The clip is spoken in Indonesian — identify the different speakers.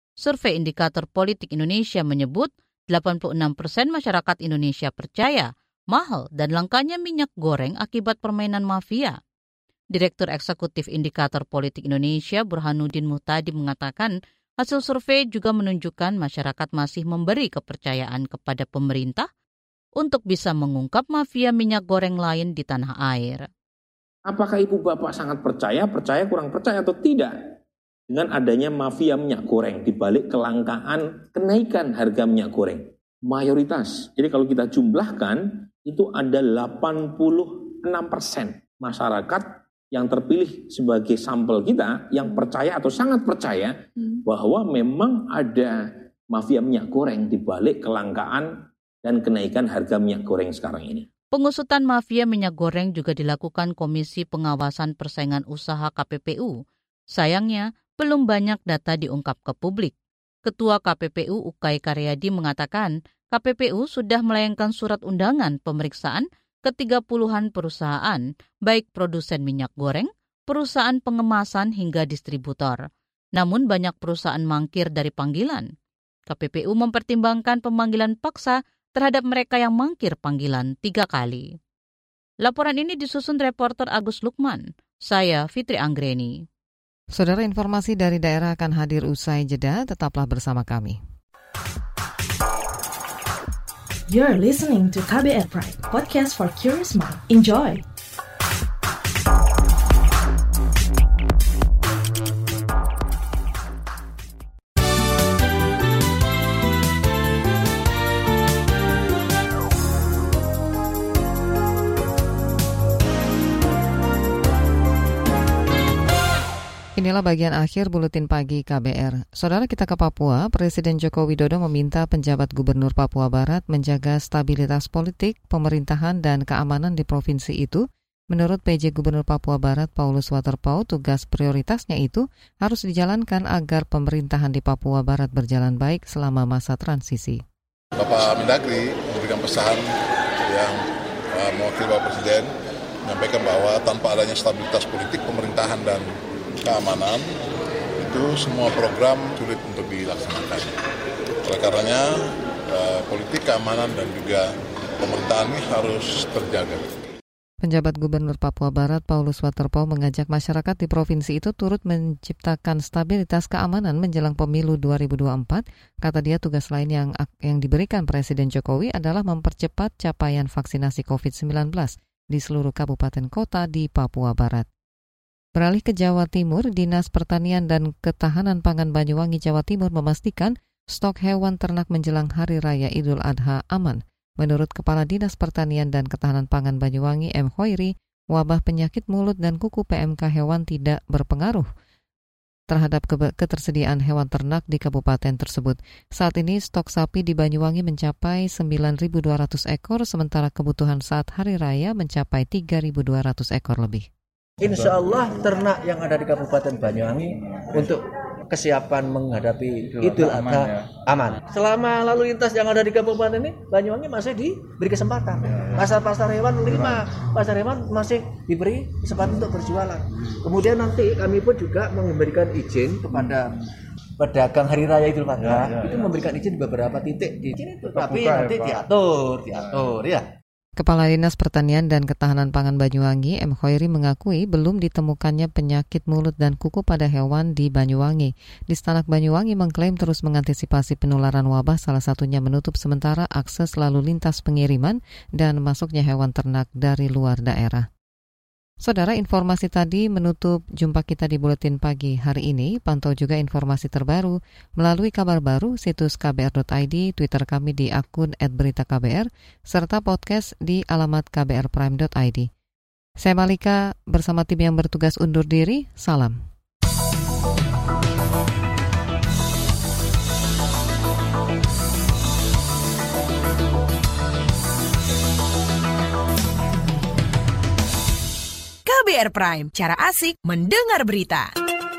Speaker 1: Survei Indikator Politik Indonesia menyebut 86 persen masyarakat Indonesia percaya mahal dan langkanya minyak goreng akibat permainan mafia. Direktur Eksekutif Indikator Politik Indonesia Burhanuddin Muhtadi mengatakan hasil survei juga menunjukkan masyarakat masih memberi kepercayaan kepada pemerintah untuk bisa mengungkap mafia minyak goreng lain di tanah air.
Speaker 2: Apakah ibu bapak sangat percaya, percaya kurang percaya atau tidak? Dengan adanya mafia minyak goreng di balik kelangkaan kenaikan harga minyak goreng. mayoritas. Jadi kalau kita jumlahkan itu ada 86 persen masyarakat yang terpilih sebagai sampel kita yang percaya atau sangat percaya hmm. bahwa memang ada mafia minyak goreng di balik kelangkaan dan kenaikan harga minyak goreng sekarang ini.
Speaker 1: Pengusutan mafia minyak goreng juga dilakukan Komisi Pengawasan Persaingan Usaha KPPU. Sayangnya, belum banyak data diungkap ke publik. Ketua KPPU Ukai Karyadi mengatakan KPPU sudah melayangkan surat undangan pemeriksaan ke 30-an perusahaan, baik produsen minyak goreng, perusahaan pengemasan hingga distributor. Namun banyak perusahaan mangkir dari panggilan. KPPU mempertimbangkan pemanggilan paksa terhadap mereka yang mangkir panggilan tiga kali. Laporan ini disusun reporter Agus Lukman. Saya Fitri Anggreni.
Speaker 3: Saudara informasi dari daerah akan hadir usai jeda, tetaplah bersama kami.
Speaker 4: You're listening to KBR Pride, podcast for curious mind. Enjoy!
Speaker 3: Inilah bagian akhir buletin pagi KBR. Saudara kita ke Papua, Presiden Joko Widodo meminta penjabat Gubernur Papua Barat menjaga stabilitas politik, pemerintahan, dan keamanan di provinsi itu. Menurut PJ Gubernur Papua Barat Paulus Waterpau, tugas prioritasnya itu harus dijalankan agar pemerintahan di Papua Barat berjalan baik selama masa transisi.
Speaker 5: Bapak Mendagri memberikan pesan yang uh, mewakili Bapak Presiden menyampaikan bahwa tanpa adanya stabilitas politik, pemerintahan, dan keamanan itu semua program sulit untuk dilaksanakan. Oleh karenanya eh, politik keamanan dan juga pemerintahan ini harus terjaga.
Speaker 3: Penjabat Gubernur Papua Barat Paulus Waterpau mengajak masyarakat di provinsi itu turut menciptakan stabilitas keamanan menjelang pemilu 2024. Kata dia tugas lain yang yang diberikan Presiden Jokowi adalah mempercepat capaian vaksinasi COVID-19 di seluruh kabupaten kota di Papua Barat. Beralih ke Jawa Timur, Dinas Pertanian dan Ketahanan Pangan Banyuwangi Jawa Timur memastikan stok hewan ternak menjelang Hari Raya Idul Adha aman. Menurut Kepala Dinas Pertanian dan Ketahanan Pangan Banyuwangi M. Hoiri, wabah penyakit mulut dan kuku PMK hewan tidak berpengaruh terhadap ketersediaan hewan ternak di kabupaten tersebut. Saat ini stok sapi di Banyuwangi mencapai 9.200 ekor, sementara kebutuhan saat hari raya mencapai 3.200 ekor lebih.
Speaker 6: Insya Allah ternak yang ada di Kabupaten Banyuwangi untuk kesiapan menghadapi Idul Adha aman, ya. aman. Selama lalu lintas yang ada di kabupaten ini, Banyuwangi masih diberi kesempatan. Pasar-pasar hewan lima, pasar hewan masih diberi kesempatan untuk berjualan. Kemudian nanti kami pun juga memberikan izin kepada pedagang hari raya Idul Adha ya, ya, itu ya. memberikan izin di beberapa titik di sini, tapi nanti ya, diatur, diatur ya.
Speaker 3: Kepala Dinas Pertanian dan Ketahanan Pangan Banyuwangi, M. Khairi mengakui belum ditemukannya penyakit mulut dan kuku pada hewan di Banyuwangi. Di Stanak Banyuwangi mengklaim terus mengantisipasi penularan wabah, salah satunya menutup sementara akses lalu lintas pengiriman dan masuknya hewan ternak dari luar daerah. Saudara, informasi tadi menutup jumpa kita di Buletin Pagi hari ini. Pantau juga informasi terbaru melalui kabar baru situs kbr.id, Twitter kami di akun @beritaKBR, serta podcast di alamat kbrprime.id. Saya Malika bersama tim yang bertugas undur diri. Salam.
Speaker 7: KBR Prime, cara asik mendengar berita.